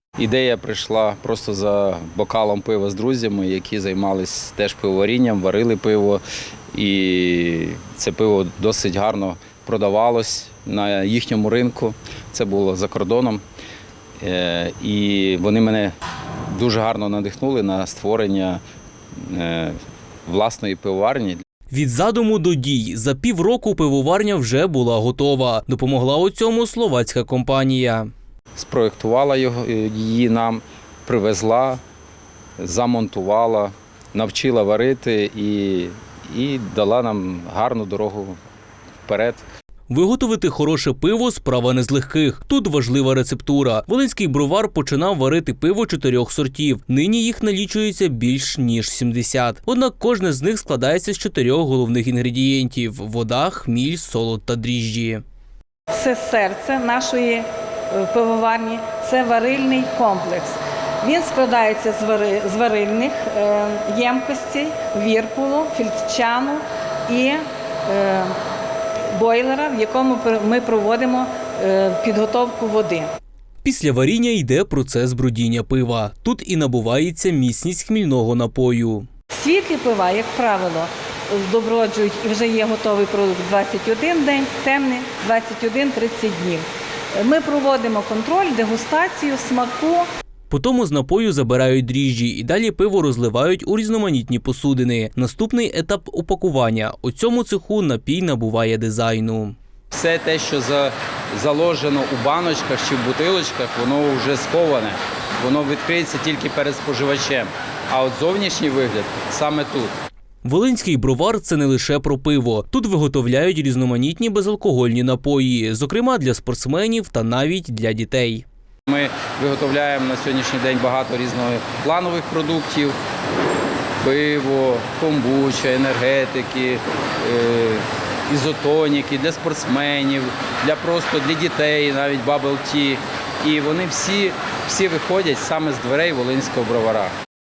Ідея прийшла просто за бокалом пива з друзями, які займалися теж пивоварінням, варили пиво. І це пиво досить гарно продавалось на їхньому ринку. Це було за кордоном. Е, І вони мене дуже гарно надихнули на створення е, власної пивоварні. Від задуму до дій за півроку пивоварня вже була готова. Допомогла у цьому словацька компанія. Спроєктувала його, е, її нам, привезла, замонтувала, навчила варити і, і дала нам гарну дорогу вперед. Виготовити хороше пиво справа не з легких. Тут важлива рецептура. Волинський бровар починав варити пиво чотирьох сортів. Нині їх налічується більш ніж 70. Однак кожне з них складається з чотирьох головних інгредієнтів: вода, хміль, солод та дріжджі. Це серце нашої е, пивоварні, це варильний комплекс. Він складається з, вари, з варильних е, ємкостей, вірпулу, фільтчану і е, бойлера, в якому ми проводимо е, підготовку води. Після варіння йде процес брудіння пива. Тут і набувається міцність хмільного напою. Світлі пива, як правило, доброджують і вже є готовий продукт 21 день, темний 21-30 днів. Ми проводимо контроль, дегустацію, смаку. Потім з напою забирають дріжджі і далі пиво розливають у різноманітні посудини. Наступний етап упакування. У цьому цеху напій набуває дизайну. Все те, що заложено у баночках чи в бутилочках, воно вже сховане. Воно відкриється тільки перед споживачем. А от зовнішній вигляд саме тут. Волинський бровар це не лише про пиво. Тут виготовляють різноманітні безалкогольні напої, зокрема для спортсменів та навіть для дітей. Ми виготовляємо на сьогоднішній день багато різних планових продуктів: пиво, комбуча, енергетики, е, ізотоніки для спортсменів, для просто для дітей, навіть tea. І вони всі, всі виходять саме з дверей Волинського бровара.